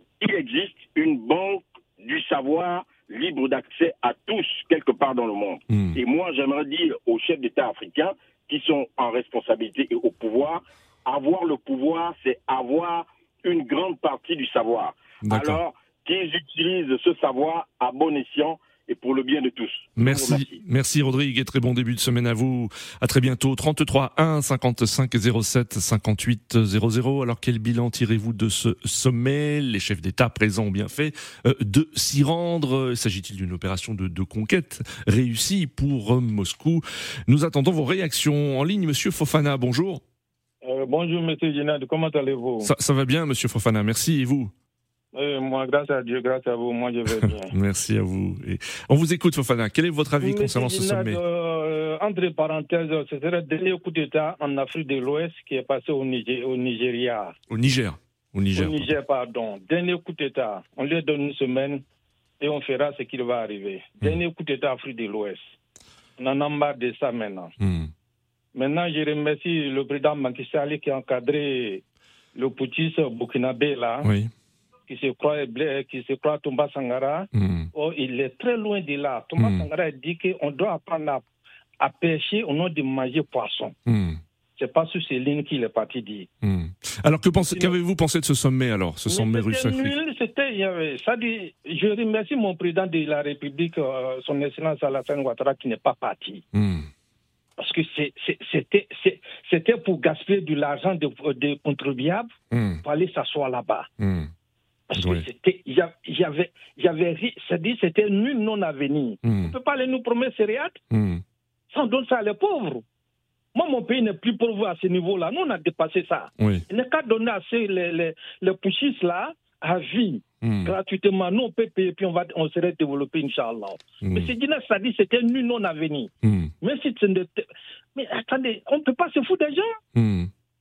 il existe une banque du savoir libre d'accès à tous quelque part dans le monde. Hmm. Et moi, j'aimerais dire aux chefs d'État africains qui sont en responsabilité et au pouvoir, avoir le pouvoir, c'est avoir une grande partie du savoir. Alors qu'ils utilisent ce savoir à bon escient et pour le bien de tous. Merci, merci Rodrigue et très bon début de semaine à vous. À très bientôt. 33 1 55 07 58 00. Alors quel bilan tirez-vous de ce sommet? Les chefs d'État présents ont bien fait euh, de s'y rendre. S'agit-il d'une opération de, de, conquête réussie pour euh, Moscou? Nous attendons vos réactions en ligne. Monsieur Fofana, bonjour. Euh, bonjour Monsieur Génad, comment allez-vous? Ça, ça va bien Monsieur Fofana, merci et vous? Moi, grâce à Dieu, grâce à vous, moi, je vais bien. Merci à vous. Et on vous écoute, Fofana. Quel est votre avis concernant ce sommet? euh, Entre parenthèses, c'était le dernier coup d'État en Afrique de l'Ouest qui est passé au, Niger, au Nigeria. Au Niger Au Niger. Au Niger, pardon. Dernier coup d'État. On lui donne une semaine et on fera ce qu'il va arriver. Hmm. Dernier coup d'État Afrique de l'Ouest. On en a marre de ça maintenant. Hmm. Maintenant, je remercie le président Macky Sall qui a encadré le putschiste burkinabé là. Oui qui se croit, qui se croit Tomba Sangara, hmm. oh, il est très loin de là. Tomba mm. Sangara dit qu'on doit apprendre à, pêcher au nom de manger poisson. Mm. C'est pas sur ces lignes qu'il est parti dire. Hmm. Alors, que qu'avez-vous pensé de ce sommet alors, ce sommet russe C'était, ça dit, je remercie mon président de la République, euh, son Excellence Alassane Ouattara, qui n'est pas parti. Hmm. Parce que c'était, c'était pour gaspiller de l'argent des de contribuables pour aller s'asseoir là-bas. Parce que c'était, j'avais, j'avais, c'est-à-dire c'était nul non à venir. Hmm. On ne peut pas aller nous promettre céréales mm. sans donner ça à les pauvres. Moi, mon pays n'est plus pauvre à ce niveau-là. Nous, on a dépassé ça. Oui. Il n'est qu'à donner assez les, les, les pouchistes là à vie. Hmm. Gratuitement, nous on peut payer, puis on, va, on serait développé, Inch'Allah. Mm. Mais c'est ça dit c'était nul non à venir. Hmm. Mais si Mais attendez, on ne peut pas se foutre des gens.